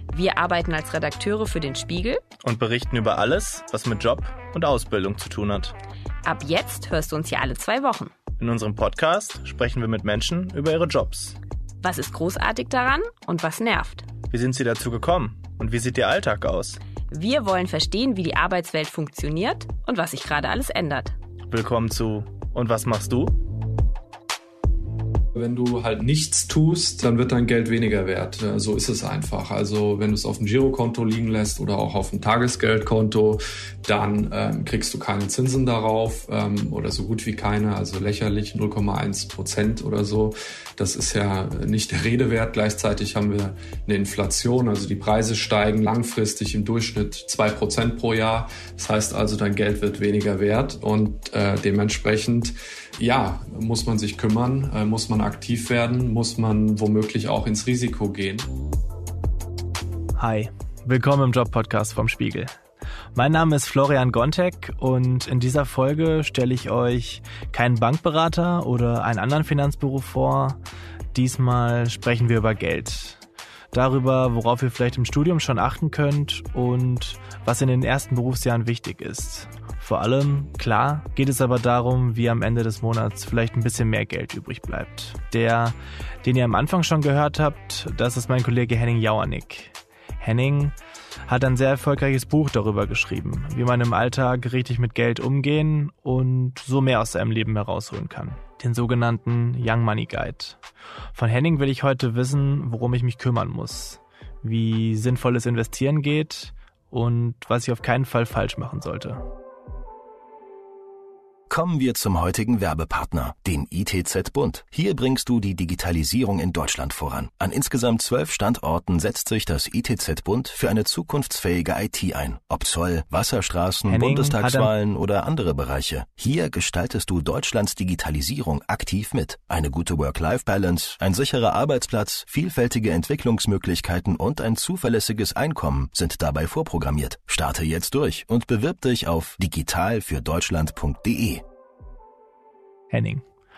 Wir arbeiten als Redakteure für den Spiegel und berichten über alles, was mit Job und Ausbildung zu tun hat. Ab jetzt hörst du uns hier alle zwei Wochen. In unserem Podcast sprechen wir mit Menschen über ihre Jobs. Was ist großartig daran und was nervt? Wie sind sie dazu gekommen und wie sieht ihr Alltag aus? Wir wollen verstehen, wie die Arbeitswelt funktioniert und was sich gerade alles ändert. Willkommen zu Und was machst du? Wenn du halt nichts tust, dann wird dein Geld weniger wert. So ist es einfach. Also wenn du es auf dem Girokonto liegen lässt oder auch auf dem Tagesgeldkonto, dann ähm, kriegst du keine Zinsen darauf ähm, oder so gut wie keine, also lächerlich 0,1 Prozent oder so. Das ist ja nicht der Rede wert. Gleichzeitig haben wir eine Inflation, also die Preise steigen langfristig im Durchschnitt zwei Prozent pro Jahr. Das heißt also, dein Geld wird weniger wert und äh, dementsprechend ja, muss man sich kümmern, äh, muss man aktiv werden, muss man womöglich auch ins Risiko gehen. Hi, willkommen im Job-Podcast vom Spiegel. Mein Name ist Florian Gontek und in dieser Folge stelle ich euch keinen Bankberater oder einen anderen Finanzberuf vor. Diesmal sprechen wir über Geld. Darüber, worauf ihr vielleicht im Studium schon achten könnt und was in den ersten Berufsjahren wichtig ist. Vor allem, klar, geht es aber darum, wie am Ende des Monats vielleicht ein bisschen mehr Geld übrig bleibt. Der, den ihr am Anfang schon gehört habt, das ist mein Kollege Henning Jauernick. Henning hat ein sehr erfolgreiches Buch darüber geschrieben, wie man im Alltag richtig mit Geld umgehen und so mehr aus seinem Leben herausholen kann. Den sogenannten Young Money Guide. Von Henning will ich heute wissen, worum ich mich kümmern muss, wie sinnvolles Investieren geht und was ich auf keinen Fall falsch machen sollte. Kommen wir zum heutigen Werbepartner, den ITZ Bund. Hier bringst du die Digitalisierung in Deutschland voran. An insgesamt zwölf Standorten setzt sich das ITZ Bund für eine zukunftsfähige IT ein. Ob Zoll, Wasserstraßen, Henning, Bundestagswahlen oder andere Bereiche. Hier gestaltest du Deutschlands Digitalisierung aktiv mit. Eine gute Work-Life-Balance, ein sicherer Arbeitsplatz, vielfältige Entwicklungsmöglichkeiten und ein zuverlässiges Einkommen sind dabei vorprogrammiert. Starte jetzt durch und bewirb dich auf digitalfürdeutschland.de. Henning.